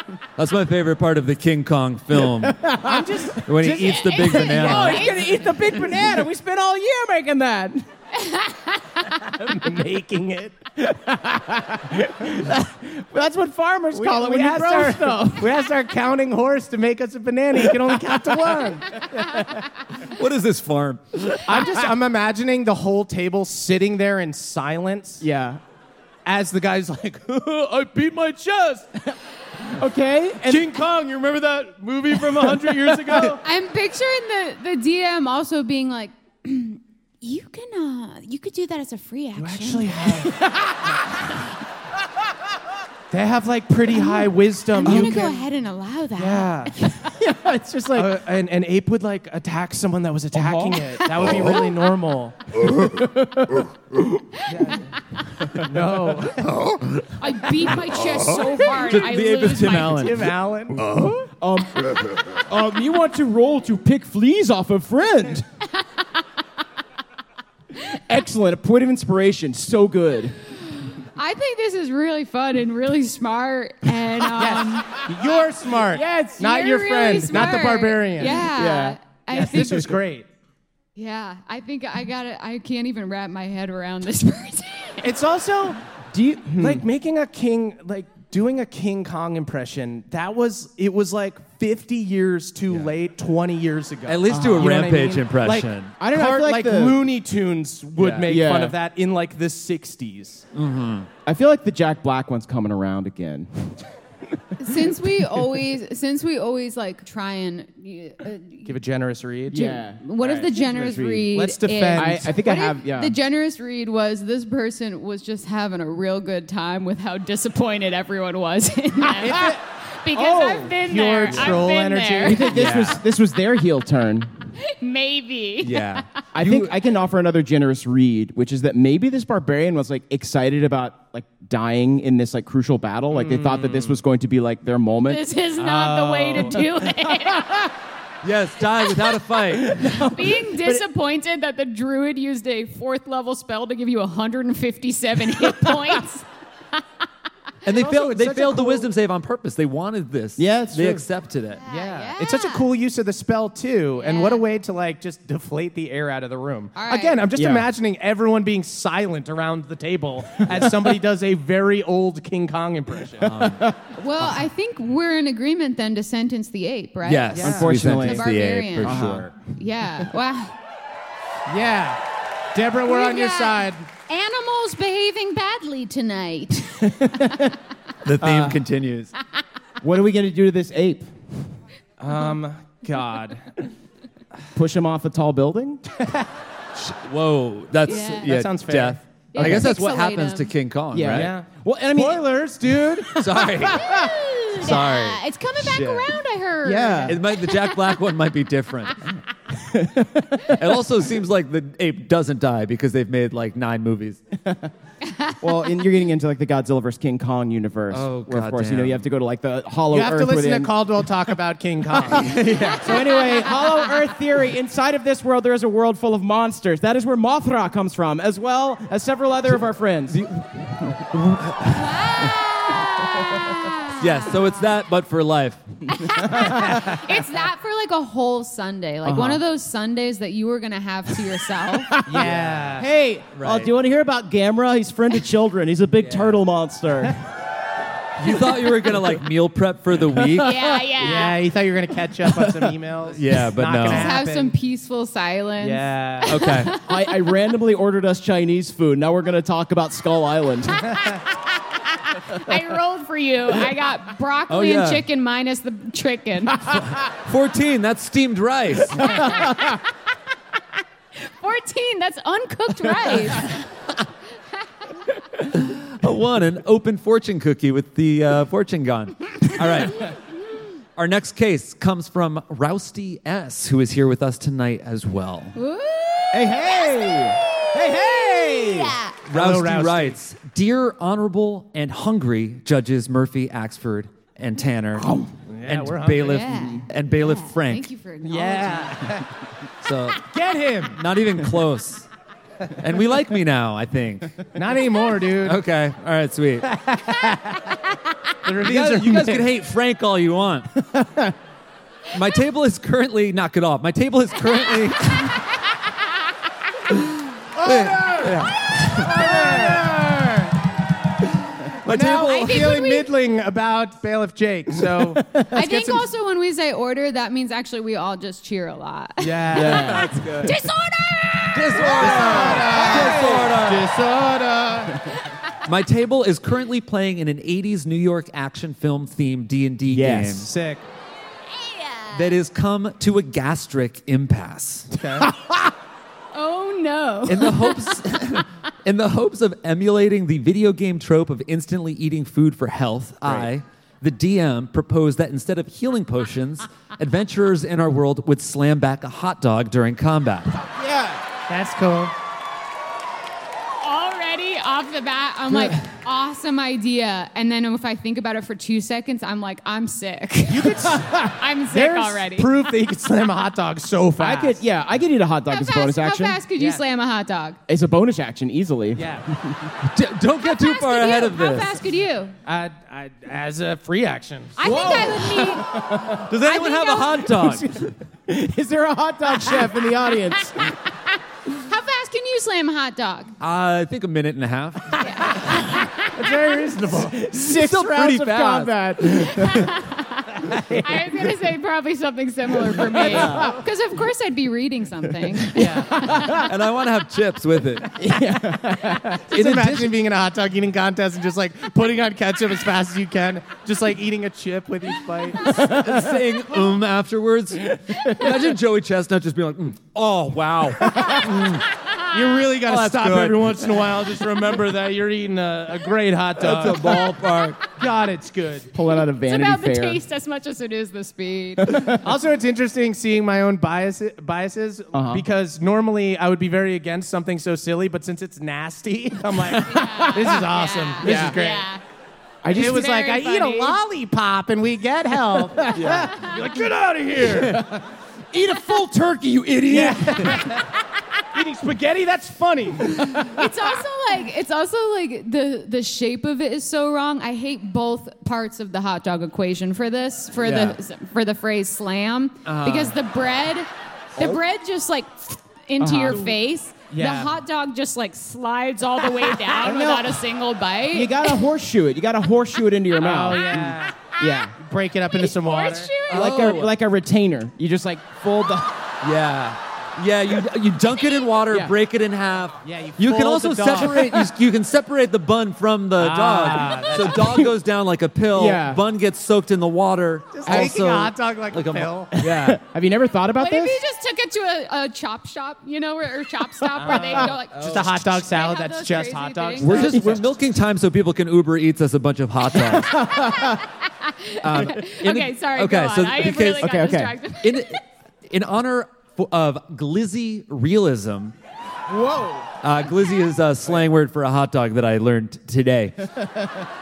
That's my favorite part of the King Kong film. when he eats the big oh, banana. he's gonna eat the big banana. We spent all year making that. making it. That's what farmers call it when you roast our, them. we asked our counting horse to make us a banana. He can only count to one. What is this farm? I'm just I'm imagining the whole table sitting there in silence Yeah. as the guy's like, I beat my chest. Okay. And King Kong, you remember that movie from hundred years ago? I'm picturing the, the DM also being like, you can uh, you could do that as a free action. They have like pretty high wisdom. I'm gonna You go can- ahead and allow that. Yeah. it's just like Uh-huh. Uh, an, an ape would like attack someone that was attacking it. That would be really normal. no. I beat my chest so hard. I the ape is lose Tim my- Allen. Tim Allen. um, you want to roll to pick fleas off a friend. Excellent. A point of inspiration. So good. I think this is really fun and really smart. And um, You're smart. Yes, Not you're your really friend. Not the smart. barbarian. Yeah. Yeah. I Yes, think, this was great. yeah, I think I got it. I can't even wrap my head around this person. It's also do you like making a king like doing a King Kong impression? That was it was like 50 years too late 20 years ago. At least do a Uh-huh. You know what I rampage mean? impression. Like, I don't know, I part- feel like, like the- Looney Tunes would Yeah. make Yeah. fun of that in like the 60s. I feel like the Jack Black one's coming around again. since we always, since we always like try and uh, Give a generous read. Yeah. What if the generous read? Let's is- defend- I, I think I What if have. Yeah. The generous read was this person was just having a real good time with how disappointed everyone was in them. because Oh, I've been pure there. I've troll been energy. You there. think this was this was their heel turn? Maybe. Yeah. I think I can offer another generous read, which is that maybe this barbarian was like excited about like dying in this like crucial battle. Like they thought that this was going to be like their moment. This is not the way to do it. Yes, die without a fight. Being disappointed that the druid used a fourth level spell to give you 157 hit points. And they failed. it's They such a failed the cool- wisdom save on purpose. They wanted this. Yeah, it's they true. accepted it. Yeah. It's such a cool use of the spell too, and Yeah. what a way to like just deflate the air out of the room. All right. Again, I'm just Yeah. imagining everyone being silent around the table as somebody does a very old King Kong impression. Uh-huh. Well, I think we're in agreement then to sentence the ape, right? Yes, Yeah. Unfortunately. we sent The the ape barbarian. for Uh-huh. sure. Yeah. Wow. yeah, Deborah, we're We've on your got side. Animals behaving badly tonight. The theme continues. What are we going to do to this ape? God, Push him off a tall building? Whoa, that's Yeah. yeah, That sounds fair. death. I Okay. guess that's what Pixelate happens him. to King Kong, Yeah. right? yeah. Well, and I mean, Spoilers, dude. Sorry, sorry. Yeah, it's coming back Shit. around, I heard. Yeah. It might the Jack Black one might be different. it also seems like the ape doesn't die because they've made like nine movies. well, and you're getting into like the Godzilla versus King Kong universe. Oh, where, of course, you know goddamn. you have to go to like the Hollow You have Earth to listen within. to Caldwell talk about King Kong. So anyway, Hollow Earth theory. Inside of this world, there is a world full of monsters. That is where Mothra comes from, as well as several other of our friends. Ah. Yes, so it's that, but for life. It's that for like a whole Sunday, like one of those Sundays that you were gonna have to yourself. yeah. Hey, uh, do you want to hear about Gamera? He's friend of children. He's a big turtle monster. You thought you were gonna like meal prep for the week. yeah, yeah. Yeah, you thought you were gonna catch up on some emails. Yeah, but Not no. gonna Just Have happen. some peaceful silence. Yeah. Okay. I, I randomly ordered us Chinese food. Now we're going to talk about Skull Island. I rolled for you. I got broccoli Oh, yeah. and chicken minus the chicken. 14, that's steamed rice. 14, that's uncooked rice. A one, an open fortune cookie with the uh, fortune gone. All right. Our next case comes from Rousty S, who is here with us tonight as well. Ooh. hey, hey! Hey, hey! Rousty, Hello, Rousty. writes Dear honorable and hungry judges Murphy, Axford, and Tanner, and Oh. we're hungry. bailiff Yeah. and bailiff Yeah, Frank. Thank you for acknowledging. So Get him. not even close. and we like me now, I think. Not anymore, dude. Okay, all right, sweet. The You reviews are guys, you guys mixed. can hate Frank all you want. My table is currently knock it off. My table is currently. My Now table. I I think feeling when we- middling about bailiff Jake. So I think also when we say order, that means actually we all just cheer a lot. yeah. Disorder! Disorder. Disorder. My table is currently playing in an 80s New York action film themed D&D game Sick. that has come to a gastric impasse. Oh no. in the hopes in the hopes of emulating the video game trope of instantly eating food for health i the dm proposed that instead of healing potions adventurers in our world would slam back a hot dog during combat That's cool. Already off the bat, I'm like, awesome idea. And then if I think about it for two seconds, I'm like, I'm sick. I'm sick There's already. proof that you could slam a hot dog so I fast. could, yeah, I could eat a hot dog how as a fast, bonus how action. fast could you slam a hot dog? It's a bonus action easily. Yeah. D- don't get too Fast far could ahead you? of this How fast could you? I, I, as a free action. I think I would need. does anyone think have I a hot dog Is there a hot dog chef in the audience? How fast can you slam a hot dog? i think a minute and a half It's very reasonable. Six Still pretty rounds of fast. combat. I was gonna say probably something similar for me, because of course I'd be reading something. and i want to have chips with it in Just imagine addition- being in a hot dog eating contest and just like putting on ketchup as fast as you can, just like eating a chip with each bite. saying um afterwards imagine joey chestnut just being like mm, oh wow You really Oh, gotta that's stop good. every once in a while. Just remember that you're eating a, a great hot dog. that's a ballpark God, it's good. Pulling out a It's Vanity about the Fair. taste as much as it is the speed. Also, it's interesting seeing my own bias, biases because normally I would be very against something so silly, but since it's nasty, I'm like, this is awesome. This Yeah. is great. Yeah. I just It was Very like, I eat funny. a lollipop and we get help. You're like, get out of here. eat a full turkey, you idiot. Eating spaghetti? That's funny. It's also like it's also like the the shape of it is so wrong. I hate both parts of the hot dog equation for this for the for the phrase slam because the bread the bread just like into your face. The Yeah. hot dog just like slides all the way down without a single bite. You gotta horseshoe it. You gotta horseshoe it into your mouth. Mm. Oh, yeah. Yeah. Oh. Break it up into some water. Horseshoe it? Like a like a retainer. You just like fold the. Yeah. Yeah, you, you dunk it in water, Yeah. break it in half. Yeah, you can fold the also dog. separate. You, you can separate the bun from the Ah, dog. So dog goes down like a pill. Yeah. Bun gets soaked in the water. Just making a hot dog like, a mo- pill. Yeah. Have you never thought about What if this? you just took it to a, a chop shop, you know, or, or chop stop where they go like Just a hot dog salad have that's those just crazy hot dogs. things. We're just we're milking time so people can Uber Eats us a bunch of hot dogs. Um, in- Okay, sorry, Okay, go on. so I because- really got okay, okay. distracted. in in honor f- of glizzy realism. Whoa! Uh, glizzy is a slang word for a hot dog that I learned today.